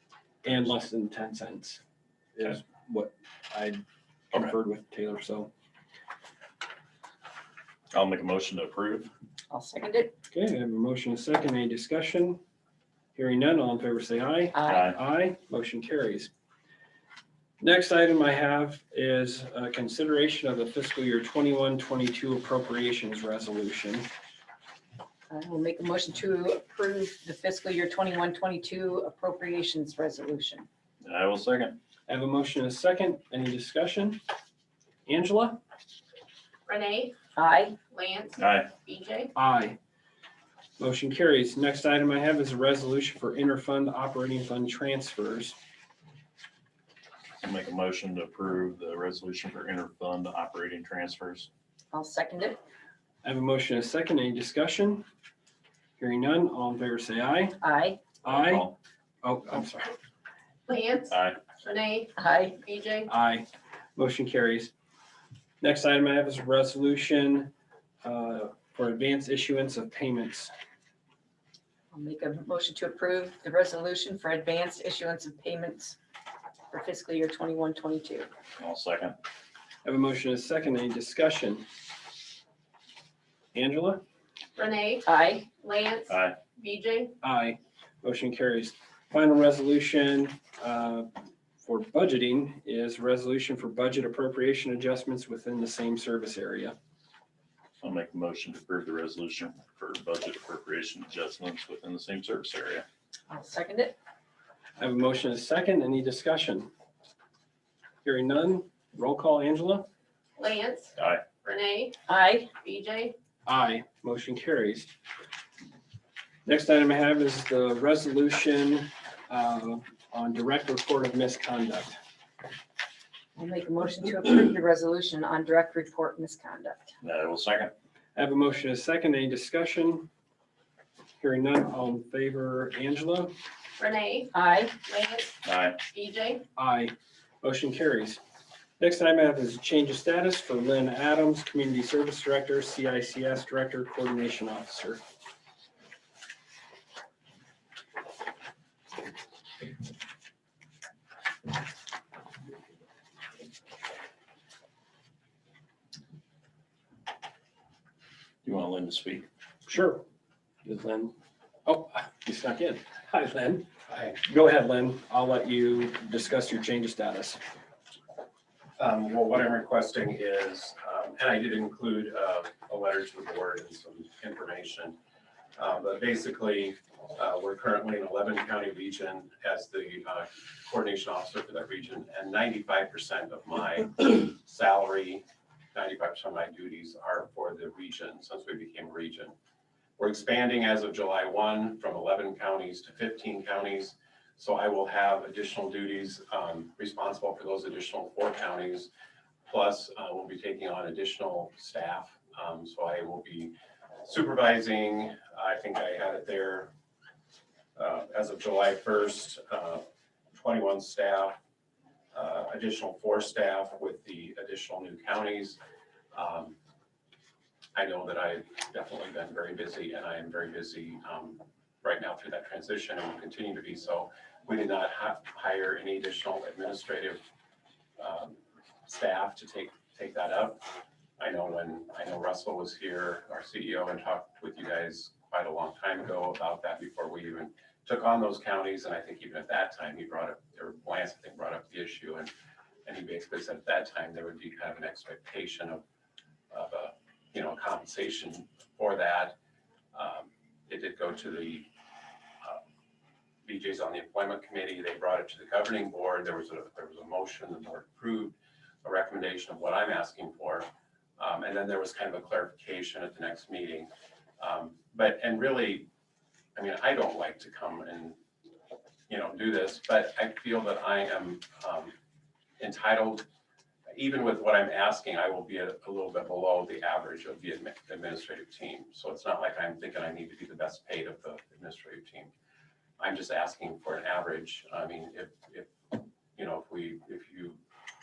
And less than ten cents is what I conferred with Taylor, so. I'll make a motion to approve. I'll second it. Okay, I have a motion, and a second, any discussion? Hearing none, all in favor say aye. Aye. Aye, motion carries. Next item I have is uh, consideration of the fiscal year 21-22 appropriations resolution. I will make a motion to approve the fiscal year 21-22 appropriations resolution. And I will second. I have a motion, and a second, any discussion? Angela? Renee, Aye. Lance, Aye. BJ, Aye. Motion carries. Next item I have is a resolution for interfund operating fund transfers. I'll make a motion to approve the resolution for interfund operating transfers. I'll second it. I have a motion, and a second, any discussion? Hearing none, all in favor say aye. Aye. Aye. Roll Oh, I'm sorry. Lance, call. Aye. Renee, Aye. BJ, Aye. Motion carries. Next item I have is a resolution uh, for advance issuance of payments. I'll make a motion to approve the resolution for advanced issuance of payments for fiscal year 21-22. I'll second. I have a motion, and a second, any discussion? Angela? Renee, Aye. Lance, Aye. BJ, Aye. Motion carries. Final resolution uh, for budgeting is resolution for budget appropriation adjustments within the same service area. I'll make a motion to approve the resolution for budget appropriation adjustments within the same service area. I'll second it. I have a motion and a second. Any discussion? Hearing none. Roll call, Angela? Lance. Aye. Renee, Aye. BJ, Aye. Motion carries. Next item I have is the resolution uh, on direct report of misconduct. I'll make a motion to approve the resolution on direct report misconduct. And I will second. I have a motion and a second. Any discussion? Hearing none. All in favor, Angela? Renee, Aye. Lance, Aye. BJ, Aye. Motion carries. Next item I have is change of status for Lynn Adams, Community Service Director, CICS Director, Coordination Officer. You want Lynn to speak? Sure. Is Lynn? Oh, you snuck in. Hi, Lynn. Hi. Go ahead, Lynn. I'll let you discuss your change of status. Um, well, what I'm requesting is, um, and I did include, uh, a letter to the board and some information. Uh, but basically, uh, we're currently an eleven county region as the, uh, coordination officer for that region. And ninety-five percent of my salary, ninety-five percent of my duties are for the region, since we became a region. We're expanding as of July one from eleven counties to fifteen counties. So I will have additional duties um, responsible for those additional four counties. Plus, uh, we'll be taking on additional staff. Um, So I will be supervising, I think I had it there uh, as of July 1st, uh, 21 staff, uh, additional four staff with the additional new counties. Um, I know that I've definitely been very busy and I am very busy um, right now through that transition and will continue to be so. We did not hi- hire any additional administrative um, staff to take, take that up. I know when, I know Russell was here, our CEO, and talked with you guys quite a long time ago about that before we even took on those counties. And I think even at that time, he brought up, or Lance, I think, brought up the issue. And, and he basically said at that time, there would be kind of an expectation of, of a, you know, compensation for that. Um, It did go to the BJ's on the employment committee, they brought it to the governing board, there was a, there was a motion, the board approved a recommendation of what I'm asking for. Um, and then there was kind of a clarification at the next meeting. Um, but, and really, I mean, I don't like to come and, you know, do this, but I feel that I am, um, entitled, even with what I'm asking, I will be a, a little bit below the average of the admi- administrative team. So it's not like I'm thinking I need to be the best paid of the administrative team. I'm just asking for an average. I mean, if, if, you know, if we, if you